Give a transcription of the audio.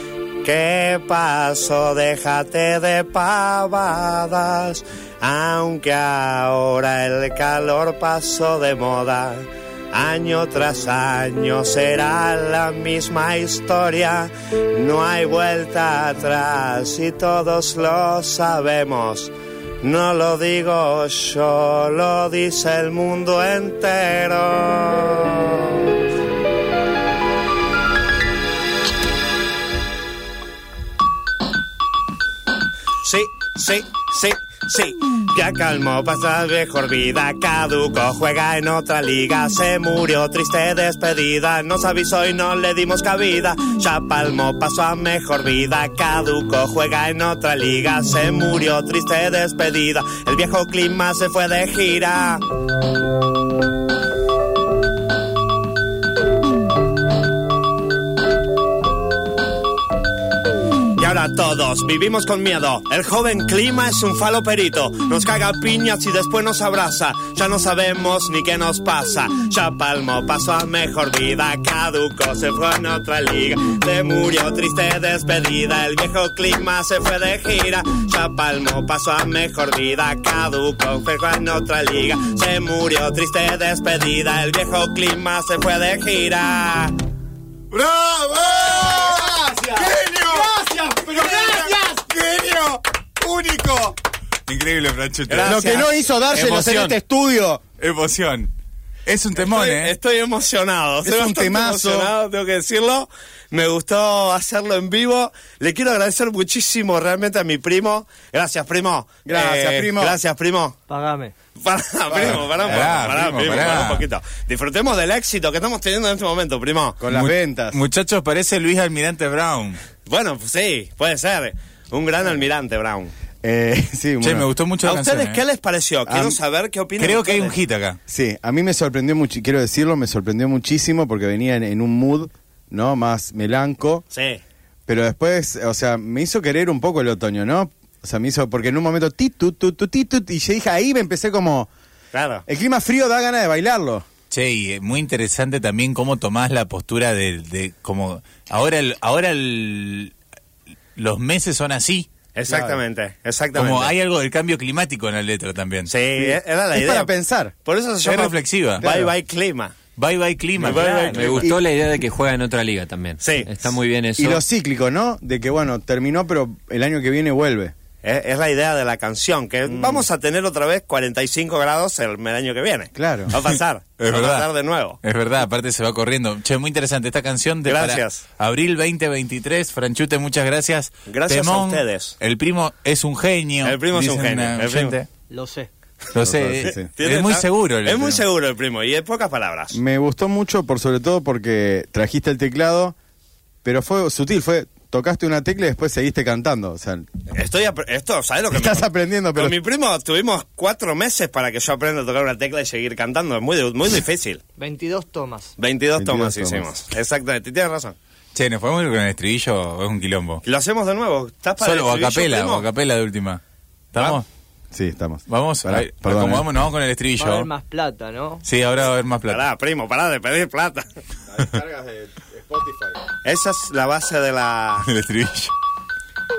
¿Qué pasó? Déjate de pavadas. Aunque ahora el calor pasó de moda, año tras año será la misma historia. No hay vuelta atrás y todos lo sabemos. No lo digo yo, lo dice el mundo entero. Sí, sí, sí, sí. Ya calmó, pasa mejor vida, caduco, juega en otra liga, se murió, triste despedida, nos avisó y no le dimos cabida. Ya palmó, pasó a mejor vida, caduco, juega en otra liga, se murió, triste despedida, el viejo clima se fue de gira. Y ahora todos vivimos con miedo. El joven clima es un falo perito. Nos caga piñas y después nos abraza. Ya no sabemos ni qué nos pasa. Ya palmo, pasó a mejor vida. Caduco, se fue en otra liga. Se murió, triste despedida. El viejo clima se fue de gira. Ya palmo, pasó a mejor vida. Caduco, se fue en otra liga. Se murió, triste despedida. El viejo clima se fue de gira. ¡Bravo! ¡Gracias! ¡Genio! ¡Gracias! ¡Pero gracias! Este, ¡Genio! ¡Único! Increíble, Franchute. Lo que no hizo dárselos en Emoción. este estudio. Emoción. Es un temón, Estoy, ¿eh? estoy emocionado. Estoy un bastante temazo. emocionado, tengo que decirlo. Me gustó hacerlo en vivo. Le quiero agradecer muchísimo realmente a mi primo. Gracias, primo. Eh, Gracias, primo. Gracias, primo. Pagame. Pará, primo, pará, un poco, Pará, pará, primo, primo, pará. pará un poquito. Disfrutemos del éxito que estamos teniendo en este momento, primo. Con las Mu- ventas. Muchachos, parece Luis Almirante Brown. Bueno, pues sí, puede ser. Un gran almirante, Brown. Eh, sí, Che, bueno. me gustó mucho ¿A la ustedes canción, qué ¿eh? les pareció? Quiero Am- saber qué opinan. Creo que hay un ustedes. hit acá. Sí, a mí me sorprendió mucho, quiero decirlo, me sorprendió muchísimo porque venía en, en un mood, ¿no? Más melanco. Sí. Pero después, o sea, me hizo querer un poco el otoño, ¿no? O sea, me hizo, porque en un momento, ti, tu, tu, tu, ti, tu, y yo dije, ahí me empecé como, Claro. Eh, el clima frío da ganas de bailarlo. Che, y eh, muy interesante también cómo tomás la postura de, de como ahora el- ahora el- los meses son así. Exactamente, exactamente. Como hay algo del cambio climático en la letra también. Sí, e-, era la es idea. para pensar. Por eso se Es llama reflexiva. Bye bye clima. Bye bye clima. Bye bye claro. Me gustó la idea de que juega en otra liga también. Sí. Está muy bien eso. Y lo cíclico, ¿no? De que, bueno, terminó, pero el año que viene vuelve. Es, es la idea de la canción, que Mm. vamos a tener otra vez 45 grados el, el año que viene. Claro. Va a pasar. Es va a verdad. pasar de nuevo. Es verdad, aparte se va corriendo. Che, muy interesante esta canción de Gracias. para abril 2023. Franchute, muchas gracias. Gracias a Temón. ustedes. El primo es un genio. El primo es un dicen, genio, eh, el primo. gente. Lo sé. Lo sé, Sí, eh, sí. Tiene- es muy está- seguro. el Mm. Es muy primo. seguro el primo, y en pocas palabras. Me gustó mucho, por sobre todo porque trajiste el teclado, pero fue sutil, fue tocaste una tecla y después seguiste cantando. O sea, Estoy apre- esto, ¿sabes lo que me- estás aprendiendo, pero Con mi primo tuvimos cuatro meses para que yo aprenda a tocar una tecla y seguir cantando. Es muy, muy difícil. 22 tomas. 22, 22 tomas, tomas. hicimos. Exactamente, tienes razón. Che, ¿nos podemos ir con el estribillo o es un quilombo? Lo hacemos de nuevo. ¿Estás para Solo o el a estribillo, capela, ¿eh? primo? o a capela de última. ¿Estamos? sí, estamos. Vamos, Pará, a ver, perdón, acomodamos, eh. nos vamos con el Va a haber estribillo. más plata, ¿no? Sí, ahora va a haber más plata. Pará, primo, pará de pedir plata. Esa es la base de la... El estribillo.